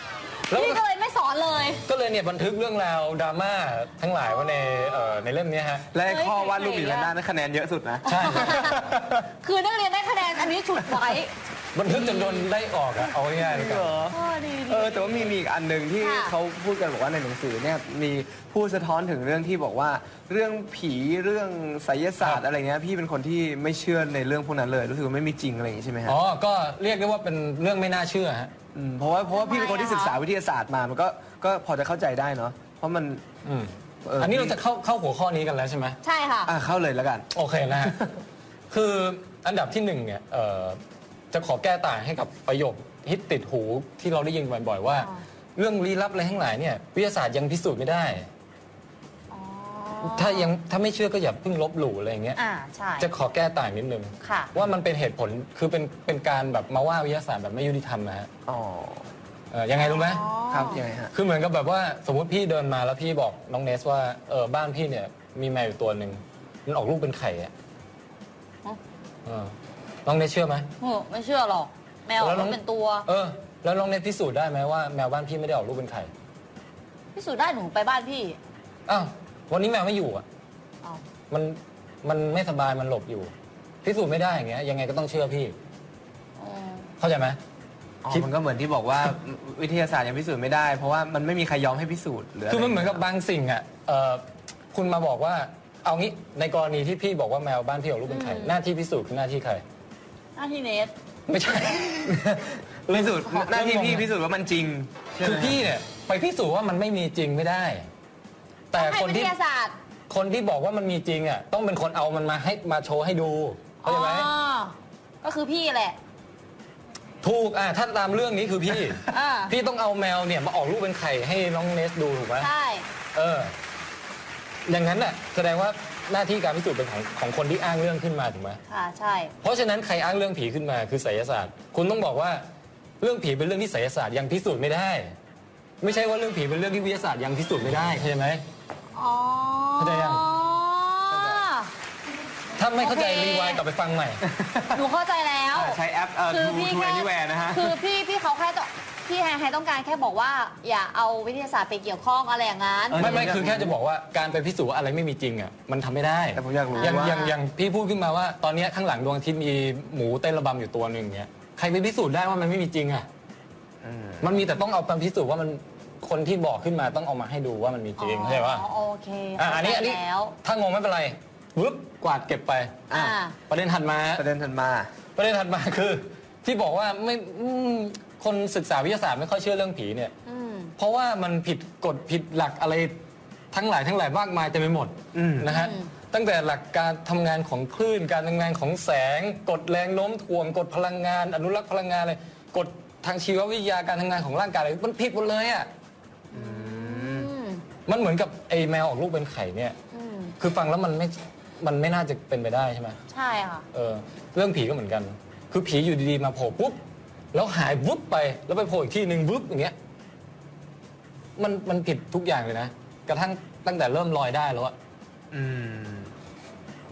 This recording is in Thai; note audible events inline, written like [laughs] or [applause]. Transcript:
แล้ว พี่ก็เลยไม่สอนเลย ก็เลยเนี่ยบันทึกเรื่องราวดราม่าทั้งหลายไว่าในเอ่อในเล่มเนี้ยฮะ และไอ้ข้อวาดรูปหมีแพนด้านั้นคะแนนเยอะสุดนะ ใช่ [laughs] คือนักเรียนได้คะแนนอันนี้ฉุดไว้ บันทึกจนโดนได้ออกอะเอาง่ายๆเลยครับ เออดีดี เออแต่ว่ามีมีอีกอันหนึ่งที่ ค่ะ เขาพูดกันบอกว่าในหนังสือเนี่ยมีผู้สะท้อนถึงเรื่องที่บอกว่า เรื่องผีเรื่องไสยศาสตร์อะไรเงี้ยพี่เป็นคนที่ไม่เชื่อในเรื่องพวกนั้นเลยรู้สึกว่าไม่มีจริงอะไรอย่างงี้ใช่ไหมฮะ อ๋อ ก็เรียกได้ว่าเป็นเรื่องไม่น่าเชื่อฮะ มเพราะว่าเพราะว่าพี่เป็นคนที่ศึกษาวิทยาศาสตร์มามันก็ก็พอจะเข้าใจได้เนาะเพราะมัน อืม เออ อั อั นนี้เราจะเข้าเข้าหัวข้อนี้กันแล้วใช่ไหม ใช่ค่ะ อ่ะเข้าเลยแล้วกัน โอเคนะฮะ คืออันดับที่หนึ่งเนี่ยเอ่อจะขอแก้ต่างให้กับประโยคฮิตติดหูที่เราได้ยินบ่อยๆว่า อ๋อ เรื่องลี้ลับอะไรทั้งหลายเนี่ยวิทยาศาสตร์ยังพิสูจน์ไม่ได้ อ๋อ ถ้ายังถ้าไม่เชื่อก็อย่าเพิ่งลบหลู่อะไรอย่างเงี้ย อ่าใช่ จะขอแก้ต่างนิดนึง ค่ะ ว่ามันเป็นเหตุผลคือเป็นเป็นการแบบมาว่าวิทยาศาสตร์แบบไม่ยุติธรรมนะฮะ อ๋อ เอ่อยังไงรู้ไหม อ๋อ ครับยังไงฮะ คือเหมือนกับแบบว่าสมมติพี่เดินมาแล้วพี่บอกน้องเนสว่าเออบ้านพี่เนี่ยมีแมวอยู่ตัวหนึ่งมันออกลูกเป็นไข่อะเออน้องเนสเชื่อไหม โอ้ไม่เชื่อหรอก แมวมันเป็นตัว เออ แล้วน้องเนสพิสูจน์ได้ไหมว่าแมวบ้านพี่ไม่ได้ออกลูกเป็นไข่ พิสูจน์ได้หนูไปบ้านพี่ อ้าววันนี้แมวไม่อยู่อ่ะ เอา มันมันไม่สบายมันหลบอยู่พิสูจน์ไม่ได้อย่างเงี้ยยังไงก็ต้องเชื่อพี่ อืม เข้าใจไหม อ๋อมันก็เหมือนที่บอกว่าวิทยาศาสตร์ยังพิสูจน์ไม่ได้ เพราะว่ามันไม่มีใครยอมให้พิสูจน์หรืออะไร คือมันเหมือนกับบางสิ่งอ่ะเอ่อคุณมาบอกว่า เอางี้ในกรณีที่พี่บอกว่าแมวบ้านพี่ออกลูกเป็นไข่หน้าที่พิสูจน์คือหน้าที่ใคร หน้าที่เนส ไม่ใช่ พิ [laughs] สูจน์หน้าที่พี่พิสูจน์ว่ามันจริงใช่ไหม คือพี่เนี่ยไปพิสูจน์ว่ามันไม่มีจริงไม่ได้ แต่ ให้ คน วิ ที่ ทยาศาสตร์ คนที่บอกว่ามันมีจริงอ่ะต้องเป็นคนเอามันมาให้มาโชว์ให้ดูเข้าใจไหม อ๋อก็คือพี่แหละ ถูกอ่ะถ้าตามเรื่องนี้คือพี่ อ่า พี่ต้องเอาแมวเนี่ยมาออกลูกเป็นไข่ให้น้องเนสดูถูกไหม ใช่ เออ อย่างนั้นน่ะแสดงว่าหน้าที่การพิสูจน์เป็นของของคนที่อ้างเรื่องขึ้นมาถูกไหม ค่ะ ใช่ เพราะฉะนั้นใครอ้างเรื่องผีขึ้นมาคือไสยศาสตร์ คุณต้องบอกว่าเรื่องผีเป็นเรื่องที่ไสยศาสตร์ยังพิสูจน์ไม่ได้ ไม่ใช่ว่าเรื่องผีเป็นเรื่องที่วิทยาศาสตร์ยังพิสูจน์ไม่ได้เข้าใจไหม อ๋อ เข้าใจยัง ถ้าไม่เข้าใจรีวายกลับไปฟังใหม่ หนูเข้าใจแล้ว อ่าใช้แอปเอ่อ คือ ทู พี่ ทูแอ แค่ นิแวร์นะฮะ คือพี่พี่เขาแค่ต้องพี่แฮร์ไฮต้องการแค่บอกว่า อย่าเอาวิทยาศาสตร์ไปเกี่ยวข้องอะไรอย่างนั้น เออ ไม่ไม่คือแค่จะบอกว่าการไปพิสูจน์ว่าอะไรไม่มีจริงอ่ะมันทำไม่ได้ แต่ผมอยากรู้ อย่าง ว่า อย่างอย่างพี่พูดขึ้นมาว่า ตอนเนี้ยข้างหลังดวงอาทิตย์มีหมูเต้นระบำอยู่ตัวหนึ่งเนี้ยใครไปพิสูจน์ได้ว่ามันไม่มีจริงอ่ะ อืม มันมีแต่ต้องเอาไปพิสูจน์ว่ามันคนที่บอกขึ้นมาต้องเอามาให้ดูว่ามันมีจริงเข้าใจปะ อ๋อโอเค อ่ะอันนี้อัน เข้าใจ นี้ แล้ว ถ้างงไม่เป็นไรวึบกวาดเก็บไป อ่า ประเด็นถัดมา ประเด็นถัดมา ประเด็นถัดมาคือ ที่บอกว่าไม่อืมคนศึกษาวิทยาศาสตร์ไม่ค่อยเชื่อเรื่องผีเนี่ย อืม เพราะว่ามันผิดกฎผิดหลักอะไรทั้งหลายทั้งหลายมากมายเต็มไปหมด อืม นะฮะ อืม ตั้งแต่หลักการทำงานของคลื่น การทำงานของแสง กฎแรงโน้มถ่วงกฎพลังงาน อนุรักษ์พลังงานอะไรกฎทางชีววิทยาการทำงานของร่างกายอะไรมันผิดหมดเลยอ่ะ อืม มันเหมือนกับไอ้แมวออกลูกเป็นไข่เนี่ย อืม คือฟังแล้วมันไม่ มันไม่น่าจะเป็นไปได้ใช่ไหม ใช่ค่ะ เออ เรื่องผีก็เหมือนกัน คือผีอยู่ดีๆมาโผล่ปุ๊บ แล้วหายวุบไป แล้วไปโผล่อีกที่หนึ่งวุบอย่างเงี้ย มัน มันผิดทุกอย่างเลยนะ กระทั่งตั้งแต่เริ่มลอยได้แล้วอะ อืม